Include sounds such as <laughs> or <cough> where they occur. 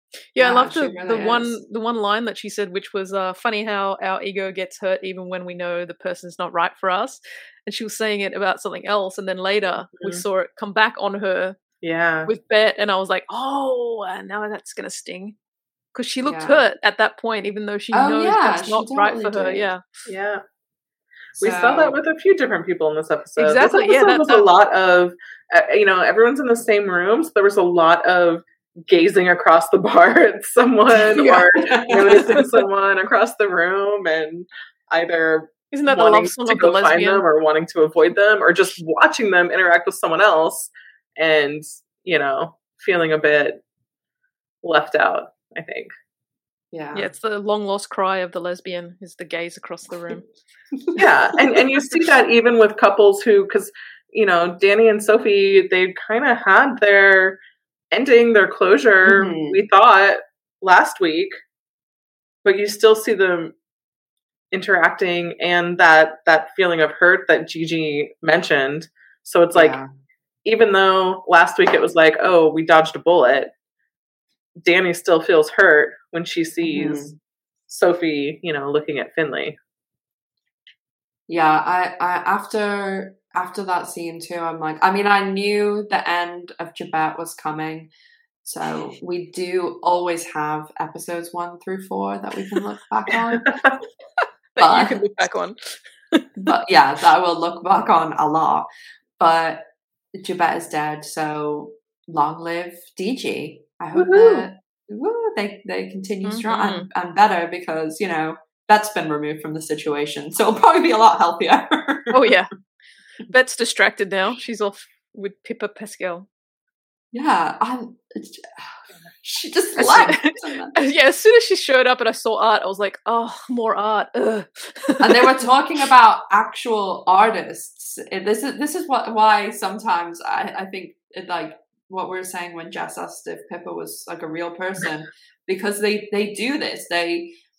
Yeah, I Yeah, love the, really the one the one line that she said, which was uh, funny how our ego gets hurt even when we know the person's not right for us. And she was saying it about something else, and then later we Mhm. saw it come back on her Yeah. with Bette, and I was like, oh, now that's gonna sting because she looked Yeah. hurt at that point, even though she Oh, knows yeah, that's not right for totally her. did. Yeah, Yeah. We saw that with a few different people in this episode. Exactly, This yeah, episode that- was that- a lot of, uh, you know, everyone's in the same room, so there was a lot of gazing across the bar at <laughs> someone <laughs> Yeah. or <laughs> noticing someone across the room and either isn't that the wanting love to of the go find them or wanting to avoid them or just watching them interact with someone else and, you know, feeling a bit left out, I think. yeah. Yeah, it's the long lost cry of the lesbian is the gaze across the room. yeah and and you see that even with couples who because you know dani and sophie they kind of had their ending their closure Mhm. we thought last week but you still see them interacting and that that feeling of hurt that gigi mentioned so it's like Yeah. even though last week it was like oh we dodged a bullet dani still feels hurt when she sees sophie you know looking at finley yeah I, I after after that scene too i'm like i mean i knew the end of jabet was coming so <laughs> we do always have episodes one through four that we can look back <laughs> on <laughs> That you can look back on. but yeah that i will look back on a lot but jabet is dead so long live dg i hope Woohoo. that woo, they they continue strong Mhm. and, and better because you know that's been removed from the situation so it'll probably be a lot healthier Oh yeah, Bette's distracted now. She's off with Pippa Pascal. Yeah, I'm. <sighs> She just As soon- <laughs> yeah, as soon as she showed up and I saw art, I was like, oh, more art. Ugh. <laughs> and they were talking about actual artists. This is this is what why sometimes I I think it, like what we were saying when Jess asked if Pippa was like a real person because they they do this they.